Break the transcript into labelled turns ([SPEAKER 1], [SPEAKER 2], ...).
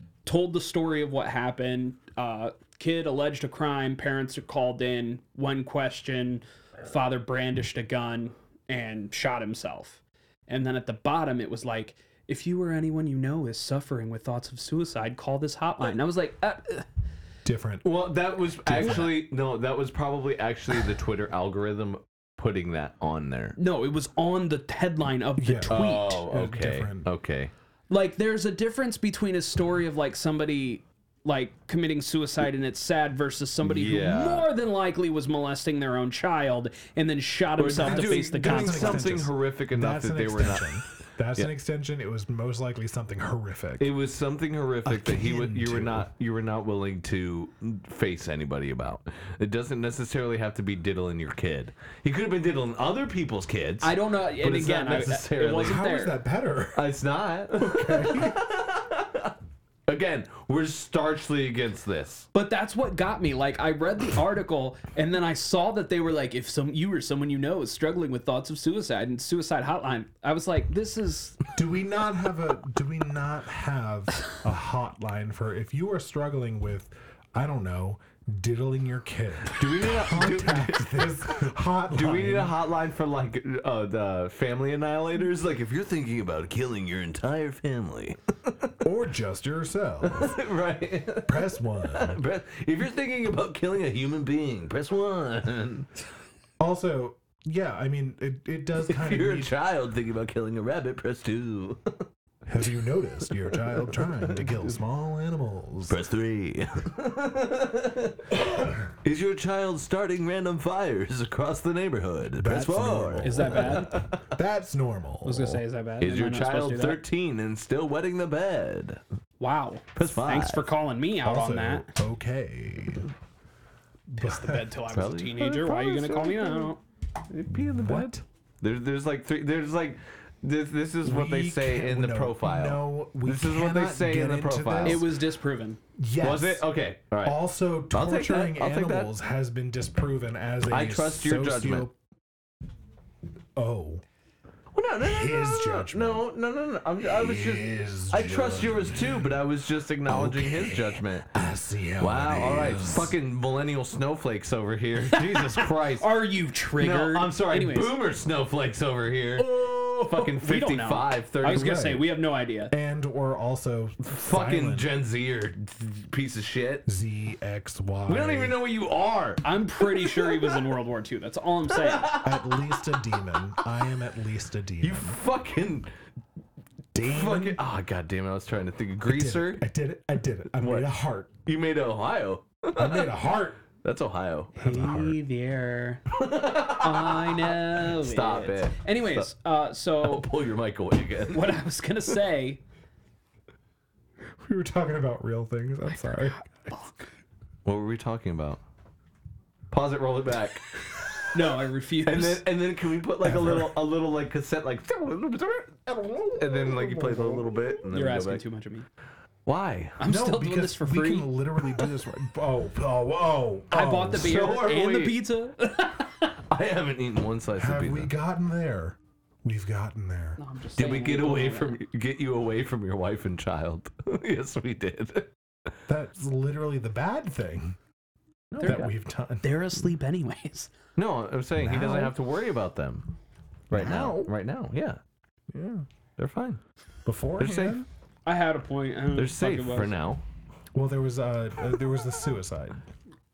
[SPEAKER 1] told the story of what happened. Uh, kid alleged a crime, parents are called in, one question, father brandished a gun and shot himself. And then at the bottom, it was like, if you or anyone you know is suffering with thoughts of suicide, call this hotline. And I was like, uh, uh,
[SPEAKER 2] Different.
[SPEAKER 3] well, that was actually no. That was probably actually the Twitter algorithm putting that on there.
[SPEAKER 1] no, it was on the headline of the
[SPEAKER 2] Yeah.
[SPEAKER 1] tweet.
[SPEAKER 3] Oh,
[SPEAKER 2] It was
[SPEAKER 3] okay.
[SPEAKER 2] different.
[SPEAKER 3] Okay.
[SPEAKER 1] like there's a difference between a story of like somebody like committing suicide and it's sad versus somebody
[SPEAKER 3] Yeah.
[SPEAKER 1] who more than likely was molesting their own child and then shot himself to
[SPEAKER 3] Doing-
[SPEAKER 1] face the
[SPEAKER 3] doing
[SPEAKER 1] consequences.
[SPEAKER 3] something horrific enough
[SPEAKER 2] That's
[SPEAKER 3] that
[SPEAKER 2] an
[SPEAKER 3] they were not.
[SPEAKER 2] extension. That's an extension. It was most likely something horrific.
[SPEAKER 3] It was something horrific that he would
[SPEAKER 2] Akin
[SPEAKER 3] you were
[SPEAKER 2] to.
[SPEAKER 3] not you were not willing to face anybody about. It doesn't necessarily have to be diddling your kid. He could have been diddling other people's kids.
[SPEAKER 1] I don't know. And
[SPEAKER 3] it's not
[SPEAKER 1] again, I, it
[SPEAKER 3] necessarily-
[SPEAKER 1] wasn't
[SPEAKER 2] How
[SPEAKER 1] there.
[SPEAKER 2] is that better?
[SPEAKER 3] Uh, It's not. Again, we're starchly against this.
[SPEAKER 1] But that's what got me. Like I read the article and then I saw that they were like, if some you or someone you know is struggling with thoughts of suicide and suicide hotline, I was like, this is
[SPEAKER 2] Do we not have a do we not have a hotline for if you are struggling with I don't know, diddling your kid?
[SPEAKER 3] Do we need a do,
[SPEAKER 2] Contact this hotline.
[SPEAKER 3] do we need a hotline for like uh, the family annihilators? Like if you're thinking about killing your entire family,
[SPEAKER 2] or just yourself?
[SPEAKER 3] right?
[SPEAKER 2] Press 1.
[SPEAKER 3] Press- if you're thinking about killing a human being, press one.
[SPEAKER 2] Also, yeah, I mean it, it does kind
[SPEAKER 3] If
[SPEAKER 2] of
[SPEAKER 3] you're a
[SPEAKER 2] need
[SPEAKER 3] child thinking about killing a rabbit, press two.
[SPEAKER 2] Have you noticed your child trying to kill small animals?
[SPEAKER 3] Press three. Is your child starting random fires across the neighborhood? Press
[SPEAKER 2] That's
[SPEAKER 3] four.
[SPEAKER 2] normal.
[SPEAKER 1] is that bad? I
[SPEAKER 2] That's normal.
[SPEAKER 1] was gonna say, is that bad?
[SPEAKER 3] Is
[SPEAKER 1] Am
[SPEAKER 3] your
[SPEAKER 1] I not supposed to
[SPEAKER 3] child
[SPEAKER 1] do that?
[SPEAKER 3] 13 and still wetting the bed?
[SPEAKER 1] Wow.
[SPEAKER 3] Press five.
[SPEAKER 1] Thanks for calling me out
[SPEAKER 2] also,
[SPEAKER 1] on that.
[SPEAKER 2] okay.
[SPEAKER 1] pissed the bed till I was a
[SPEAKER 3] Probably.
[SPEAKER 1] teenager. Why are you gonna call me out?
[SPEAKER 3] Pee in the
[SPEAKER 2] What?
[SPEAKER 3] There's, there's like three. There's like. This, this is what they
[SPEAKER 2] We
[SPEAKER 3] say
[SPEAKER 2] can't-
[SPEAKER 3] in the
[SPEAKER 2] no,
[SPEAKER 3] profile.
[SPEAKER 2] no, we
[SPEAKER 3] this is what they
[SPEAKER 2] cannot
[SPEAKER 3] say
[SPEAKER 2] get
[SPEAKER 3] in the
[SPEAKER 2] into
[SPEAKER 3] profile.
[SPEAKER 2] this.
[SPEAKER 1] It was disproven.
[SPEAKER 2] Yes.
[SPEAKER 3] was it okay? All right.
[SPEAKER 2] Also,
[SPEAKER 3] I'll take that.
[SPEAKER 2] torturing
[SPEAKER 3] I'll take that.
[SPEAKER 2] animals has been disproven as a
[SPEAKER 3] I trust your
[SPEAKER 2] socio-
[SPEAKER 3] judgment.
[SPEAKER 2] Oh,
[SPEAKER 3] Well, no, no, no,
[SPEAKER 2] His
[SPEAKER 3] no, no, no,
[SPEAKER 2] judgment.
[SPEAKER 3] No, no, no, no. I'm, I was just.
[SPEAKER 2] His
[SPEAKER 3] I trust yours too, but I was just acknowledging his judgment.
[SPEAKER 2] I see how
[SPEAKER 3] Wow.
[SPEAKER 2] it
[SPEAKER 3] All right.
[SPEAKER 2] is.
[SPEAKER 3] Fucking millennial snowflakes over here. Jesus Christ.
[SPEAKER 1] Are you triggered?
[SPEAKER 3] No, I'm sorry.
[SPEAKER 1] Anyways,
[SPEAKER 3] Boomer snowflakes over here.
[SPEAKER 2] Oh,
[SPEAKER 3] Fucking
[SPEAKER 1] we don't know.
[SPEAKER 3] 55, 30.
[SPEAKER 1] I was gonna say
[SPEAKER 2] right.
[SPEAKER 1] we have no idea.
[SPEAKER 2] And we're also
[SPEAKER 3] fucking
[SPEAKER 2] silent.
[SPEAKER 3] Gen Zer piece of shit.
[SPEAKER 2] ZXY.
[SPEAKER 3] We don't even know what you are.
[SPEAKER 1] I'm pretty sure he was in World War II. That's all I'm saying.
[SPEAKER 2] At least a demon. I am at least a demon.
[SPEAKER 3] You fucking
[SPEAKER 2] Damon.
[SPEAKER 3] fucking. Oh god damn it! I was trying to think of greaser.
[SPEAKER 2] I did it. I did it. I made a heart.
[SPEAKER 3] You made Ohio.
[SPEAKER 2] I made a heart.
[SPEAKER 3] That's Ohio.
[SPEAKER 1] Hey there. I know.
[SPEAKER 3] Stop it.
[SPEAKER 1] Anyways, uh, so
[SPEAKER 3] Pull your mic away again.
[SPEAKER 1] what I was gonna say.
[SPEAKER 2] We were talking about real things. I'm sorry.
[SPEAKER 3] What were we talking about? Pause it. Roll it back.
[SPEAKER 1] No, I refuse.
[SPEAKER 3] And then and then can we put like a little a little like cassette like and then like you play it a little bit and then
[SPEAKER 1] You're
[SPEAKER 3] we go
[SPEAKER 1] asking
[SPEAKER 3] back.
[SPEAKER 1] too much of me.
[SPEAKER 3] Why?
[SPEAKER 1] I'm still doing this for free.
[SPEAKER 2] We can literally do this. right- Oh, oh, oh,
[SPEAKER 1] I
[SPEAKER 2] oh.
[SPEAKER 1] bought the
[SPEAKER 3] so
[SPEAKER 1] beer
[SPEAKER 3] are
[SPEAKER 1] and the
[SPEAKER 3] we.
[SPEAKER 1] pizza.
[SPEAKER 3] I haven't eaten one slice of
[SPEAKER 2] Have we
[SPEAKER 3] pizza.
[SPEAKER 2] gotten there? We've gotten there.
[SPEAKER 1] I'm just
[SPEAKER 3] Did we
[SPEAKER 1] saying,
[SPEAKER 3] get
[SPEAKER 1] I'm
[SPEAKER 3] away
[SPEAKER 1] going
[SPEAKER 3] from get you away from your wife and child? yes, we did.
[SPEAKER 2] That's literally the bad thing that we've done.
[SPEAKER 1] They're asleep anyways.
[SPEAKER 3] No, I'm saying he doesn't
[SPEAKER 2] Now?
[SPEAKER 3] have to worry about them right now.
[SPEAKER 2] Now?
[SPEAKER 3] Right now, yeah,
[SPEAKER 2] Yeah.
[SPEAKER 3] they're fine.
[SPEAKER 2] Beforehand,
[SPEAKER 3] safe.
[SPEAKER 1] I had a point. I don't know
[SPEAKER 3] They're
[SPEAKER 1] what the fuck it
[SPEAKER 3] safe for
[SPEAKER 1] was.
[SPEAKER 3] now.
[SPEAKER 2] well, there was uh, uh, there was the suicide.